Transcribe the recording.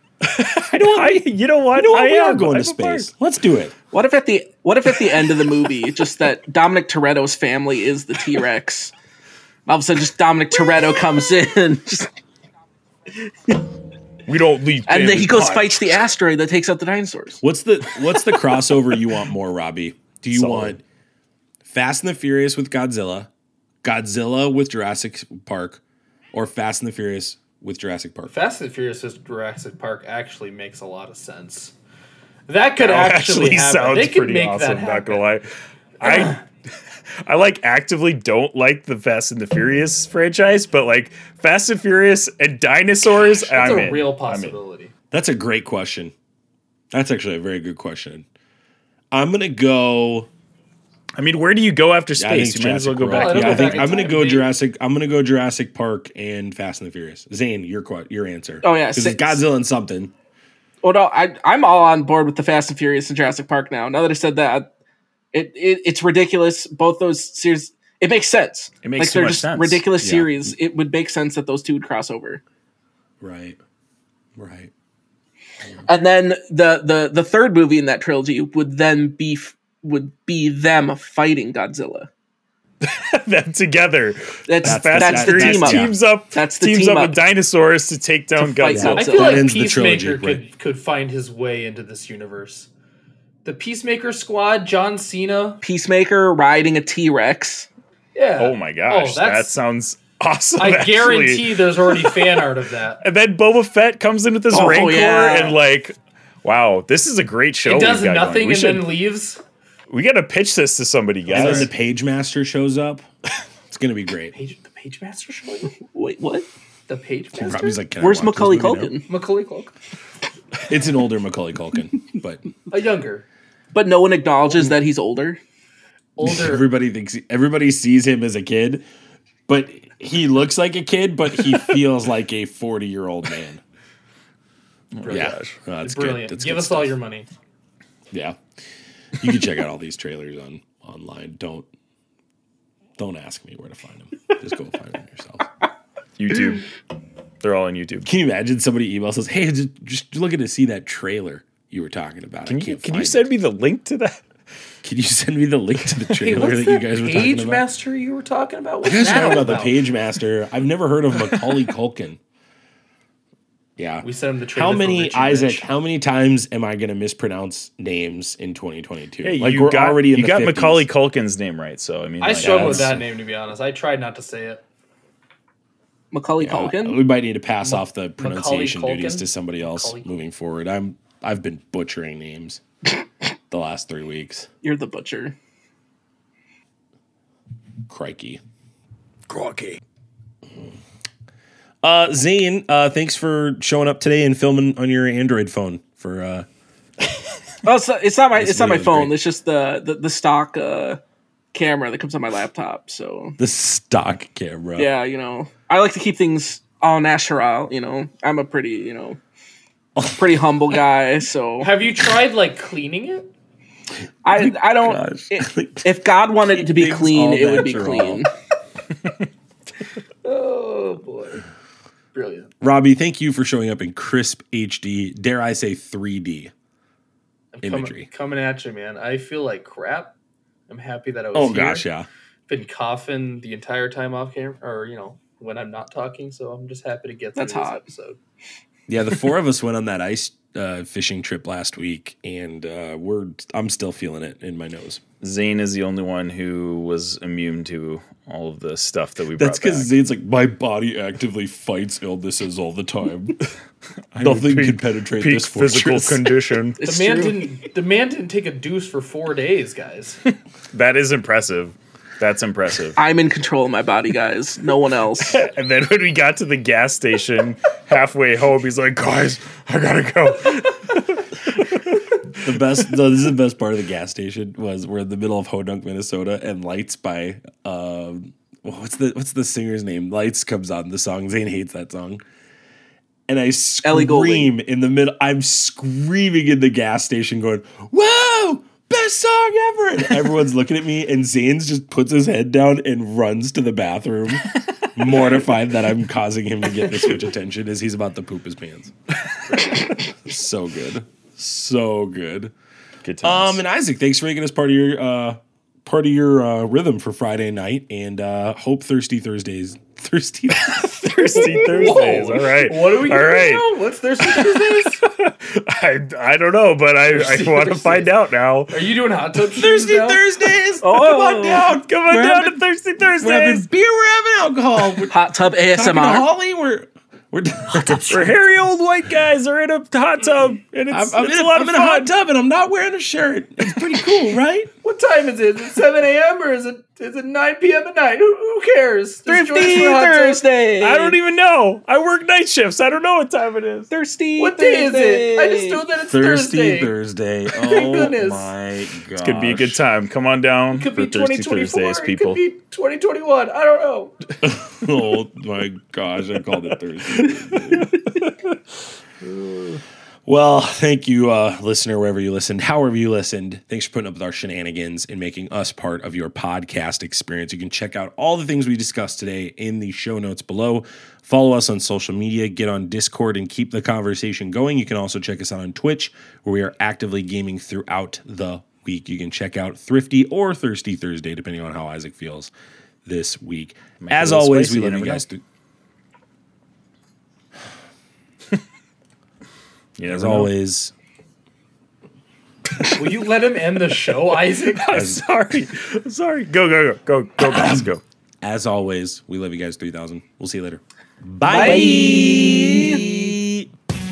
Six. I don't. I, you know what? You know what? I we are am. going I'm to a part. space. Let's do it. What if at the what if at the end of the movie, just that Dominic Toretto's family is the T Rex? All of a sudden, just Dominic Toretto comes in, just, We don't leave. and then he goes behind. fights the asteroid that takes out the dinosaurs. What's the What's the crossover you want more, Robbie? Do you Solid. want Fast and the Furious with Godzilla, Godzilla with Jurassic Park, or Fast and the Furious with Jurassic Park? Fast and Furious with Jurassic Park actually makes a lot of sense. That could That actually, happen. sounds they pretty make awesome. that Not gonna lie, I I like actively don't like the Fast and the Furious franchise, but like Fast and Furious and dinosaurs, That's I'm a in. real possibility. That's a great question. That's actually a very good question. I'm gonna go. I mean, where do you go after I think space? you might as well go Jurassic back. World. Yeah, I think I'm gonna go dude. Jurassic. I'm gonna go Jurassic Park and Fast and the Furious. Zayne, your your answer. Oh, yeah, because it's Godzilla and something. Well, no, I, I'm all on board with the Fast and Furious and Jurassic Park now. Now that I said that, it, it it's ridiculous. Both those series, it makes sense. It makes like too they're much just sense. ridiculous Yeah. series. It would make sense that those two would cross over. Right, right. And then the the the third movie in that trilogy would then be f- would be them fighting Godzilla. them together. That's Fast that's, the team up. teams up. That's the teams team up, up. with dinosaurs to take down fight Godzilla. I feel that like ends the Peacemaker trilogy, could right. could find his way into this universe. The Peacemaker Squad, John Cena. Peacemaker riding a T Rex. Yeah. Oh my gosh, oh, that sounds awesome. I actually. guarantee there's already fan art of that. And then Boba Fett comes in with this Oh, Rancor yeah. and like, wow, this is a great show. It does we've nothing We and should, then leaves. We got to pitch this to somebody, And then the Page Master shows up. It's gonna be great. Page, the Page Master showing? Wait, what? The Page Master? Robbie's like, Can I Where's watch this Macaulay movie now? Culkin? Macaulay Culkin. It's an older Macaulay Culkin, but A younger, But no one acknowledges that he's older. older. everybody thinks everybody sees him as a kid, but he looks like a kid, but he feels like a 40 year old man. Oh yeah, Oh, that's Brilliant. good. That's Give good us all your money. Yeah, you can check out all these trailers on online. Don't don't ask me where to find them. Just go find them yourself. YouTube. They're all on YouTube. Can you imagine somebody emails us, "Hey, just, just looking to see that trailer you were talking about." Can I you can't can you send it. me the link to that? Can you send me the link to the trailer what's that you guys were talking about? Page? Master you were talking about? What's You guys that talking all about the Page Master? I've never heard of Macaulay Culkin. Yeah. We sent him the trailer. How many Richie Isaac? Rich. How many times am I going to mispronounce names in 2022? Hey, like you we're got, already in you the got 50s. Macaulay Culkin's name right, so I mean, I like, struggle with that name to be honest. I tried not to say it. Macaulay Yeah, Culkin. we might need to pass off the pronunciation Culkin? duties to somebody else Macaulay Culkin. moving forward. I'm I've been butchering names the last three weeks. You're the butcher. Crikey. Crocky. Mm. Uh, Zayne, uh, thanks for showing up today and filming on your Android phone for uh, Oh, it's not, it's not my it's not my phone. great. It's just the, the the stock uh, camera that comes on my laptop. So the stock camera. yeah, you know, I like to keep things all natural. You know, I'm a pretty you know pretty humble guy. So Have you tried like cleaning it? I I don't. It- if God wanted it to be clean, all it would be clean. Boy. Brilliant. Robbie, thank you for showing up in crisp HD, dare I say 3D. I'm Imagery. Coming, coming at you, man. I feel like crap. I'm happy that I was Oh here. gosh, yeah. Been coughing the entire time off camera, or you know, when I'm not talking. So I'm just happy to get through That's this hot. episode. Yeah, the four of us went on that ice uh, fishing trip last week, and uh, we're I'm still feeling it in my nose. Zayne is the only one who was immune to all of the stuff that we That's brought back. because Zayne's like my body actively fights illnesses all the time. Nothing peak- can penetrate peak this physical fortress. condition. The man true. didn't. The man didn't take a deuce for four days, guys. that is impressive. That's impressive. I'm in control of my body, guys. No one else. And then when we got to the gas station halfway home, he's like, guys, I gotta go. the best no, this is the best part of the gas station was we're in the middle of Hodunk, Minnesota, and Lights by um what's the what's the singer's name? Lights comes on the song. Zayne hates that song. And I Ellie scream in the middle. I'm screaming in the gas station, going, "Whoa, best song ever!" And everyone's looking at me, and Zayne's just puts his head down and runs to the bathroom, mortified that I'm causing him to get this much attention as he's about to poop his pants. so good, so good. Good times. Um, and Isaac, thanks for making us part of your uh, part of your uh, rhythm for Friday night, and uh, hope Thirsty Thursdays, Thirsty. Thirsty Thursdays. All right. What are we All doing now? What's Thursday Thursdays? I, I don't know, but I, I Thirsty want to find out now. Are you doing hot tub shoes Thirsty now? Thursdays. Oh, come on down. Come on We're down having- to Thirsty We're having Thursdays. beer. We're having alcohol. We're Hot tub ASMR. Holly. We're we're. Where hairy old white guys are in a hot tub, and I'm, it's, I'm it's in, a a, lot I'm of in a hot tub and I'm not wearing a shirt. It's pretty cool, right? What time is it? Is it 7 a.m. or is it is it 9 p.m. at night? Who, who cares? Just Thrifty for hot tub. Thursday. I don't even know. I work night shifts. I don't know what time it is. Thirsty. What day is it? I just know that it's Thirsty Thursday. Thursday. Oh goodness. my god! It's gonna be a good time. Come on down It Could for be 2024. Thursdays, It could be 2021. I don't know. oh my gosh, I called it Thursday. well, thank you, uh, listener, wherever you listened, however you listened. Thanks for putting up with our shenanigans and making us part of your podcast experience. You can check out all the things we discussed today in the show notes below. Follow us on social media, get on Discord, and keep the conversation going. You can also check us out on Twitch, where we are actively gaming throughout the week. You can check out Thrifty or Thirsty Thursday, depending on how Isaac feels this week. As always, we love you guys. You as never know. always, Will you let him end the show, Isaac? I'm sorry. I'm sorry. Go, go, go, go, go, guys, go. as always, we love you guys. Three thousand. We'll see you later. Bye.